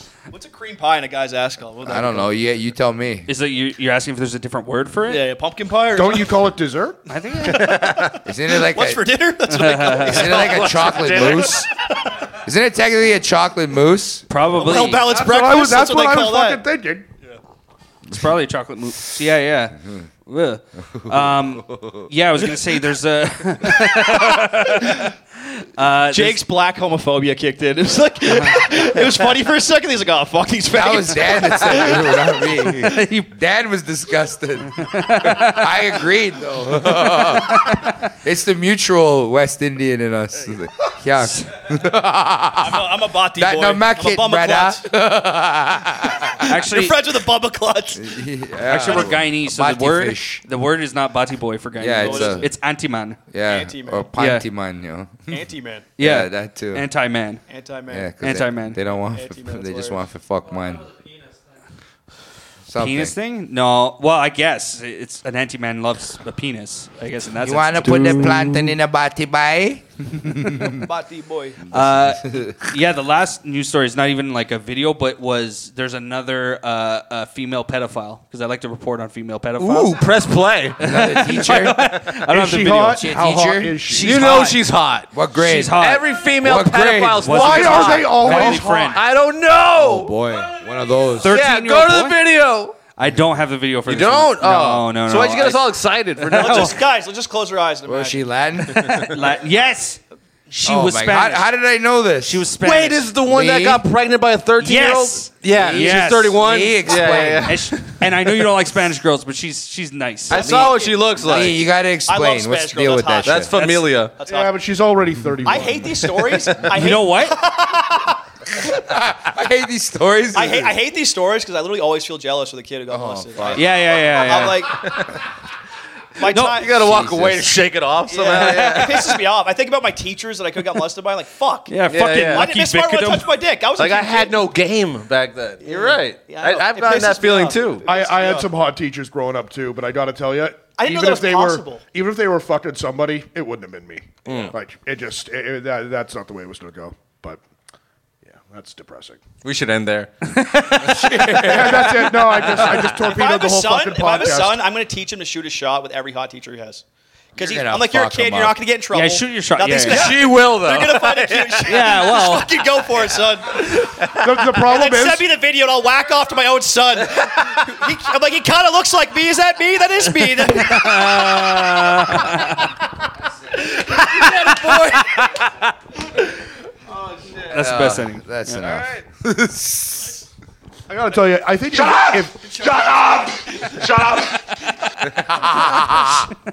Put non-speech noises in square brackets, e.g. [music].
What's a cream pie in a guy's ass called? What would that I don't be know. Yeah, you tell me. Is that you, you're asking if there's a different word for called? it? Yeah, yeah, pumpkin pie. Or Don't you call it dessert? I think Isn't it like What's a, for dinner? That's [laughs] what I call it. isn't it like a chocolate mousse? Isn't it technically a chocolate mousse? probably. Well balanced That's what breakfast. I was, that's, what, I they was call fucking that. thinking. It's probably a chocolate mousse. Yeah, yeah. [laughs] Ugh. Um, yeah, I was gonna say there's a [laughs] Jake's black homophobia kicked in. [laughs] It was like, it was funny for a second. He's like, oh fuck these That was faggots. Dan that said it, [laughs] not me. Dan was disgusted. I agreed though. [laughs] it's the mutual West Indian in us. Yeah, I'm, a, I'm a bati that boy. no I'm a market, bummer klutz. brother. You're actually friends with a bummer klutz. actually [laughs] we're Guyanese, so Bati the word fish. the word is not bati boy for Guyanese. Yeah, it's a- it's uh, anti-man. Yeah, Anti-man. or Yeah. Pantiman, you know. Anti man. Yeah, Yeah, that too. anti-man. Anti-man. Yeah, 'cause Anti-man. They, they don't want. For, Anti-man's they just hilarious. want for fuck mine. Something. Penis thing? No. Well, I guess it's an anti-man loves a penis. I guess, and that's You wanna put the plantain in a bati bai? Bati boy. yeah. The last news story is not even like a video, but was there's another uh, uh, female pedophile because I like to report on female pedophiles. press play. [laughs] The teacher? I don't have the She video. hot? She a How hot teacher? is she? you know she's hot. What grade? She's hot. Every female What grade? pedophile's Wasn't Why fucking are hot. they always Family hot? friend. I don't know. Oh, Boy, one of those. Yeah, 13 year go old to the boy? video. I don't have the video for You this. don't? One. No, Oh, no, no. So why'd you get I- us all excited for Let's nothing? just, guys, let's just close our eyes. and Was imagine. she Latin? La- yes, she Oh was my Spanish. God. How, did I know this? she was Spanish. Wait, is the one that Lee? got pregnant by a 13 year old? Yes. Yeah, Yes. she's 31. Lee explained. Yeah, yeah, yeah. And, she- and I know you don't like Spanish girls, but she's she's nice. I saw what she looks Lee, like. you gotta explain. Spanish What's the girl, deal that's with hot. that? That's shit? familia. That's Yeah, hot. but she's already 31. I hate these stories. I hate, you know what? I hate these stories. I hate, I hate these stories because I literally always feel jealous of the kid who got molested. fuck. Yeah, yeah, [laughs] yeah, yeah. I'm like, my time. Oh, You gotta walk Jesus. away to shake it off somehow. Yeah. Yeah. It pisses me off. I think about my teachers that I could have got molested by. Like, fuck. yeah, yeah. fucking Why Why lucky didn't I smart when I Bickerdom. touched my dick? I was Like a I had no game back then. You're right. Yeah, I know. I, I've It gotten that pisses me feeling off. too. I, I had Yeah. some hot teachers growing up too, but I gotta tell you, I didn't know even that if was they were possible. even if they were fucking somebody, it wouldn't have been me. Mm. Like it just it, it- that, that's not the way it was gonna go. But yeah, that's [laughs] depressing. [laughs] We should end there. yeah, that's it. No, I just I just If I torpedoed have the a whole son, fucking if I have a podcast. son, I'm going to teach him to shoot a shot with every hot teacher he has. Because You're gonna I'm like, you're a fuck kid, him you're up. not going to get in trouble. Yeah, shoot your shot. Nothing's Yeah, gonna yeah. happen. She will though. You're going to find a cute shot. Yeah, well. Just fucking go for it, son. The, the [laughs] And problem then send is me the video and I'll whack off to my own son. [laughs] He- I'm like, he kind of looks like me. Is that me? That is me. [laughs] That- That's the best ending. That's enough. I gotta tell you, I think shut if,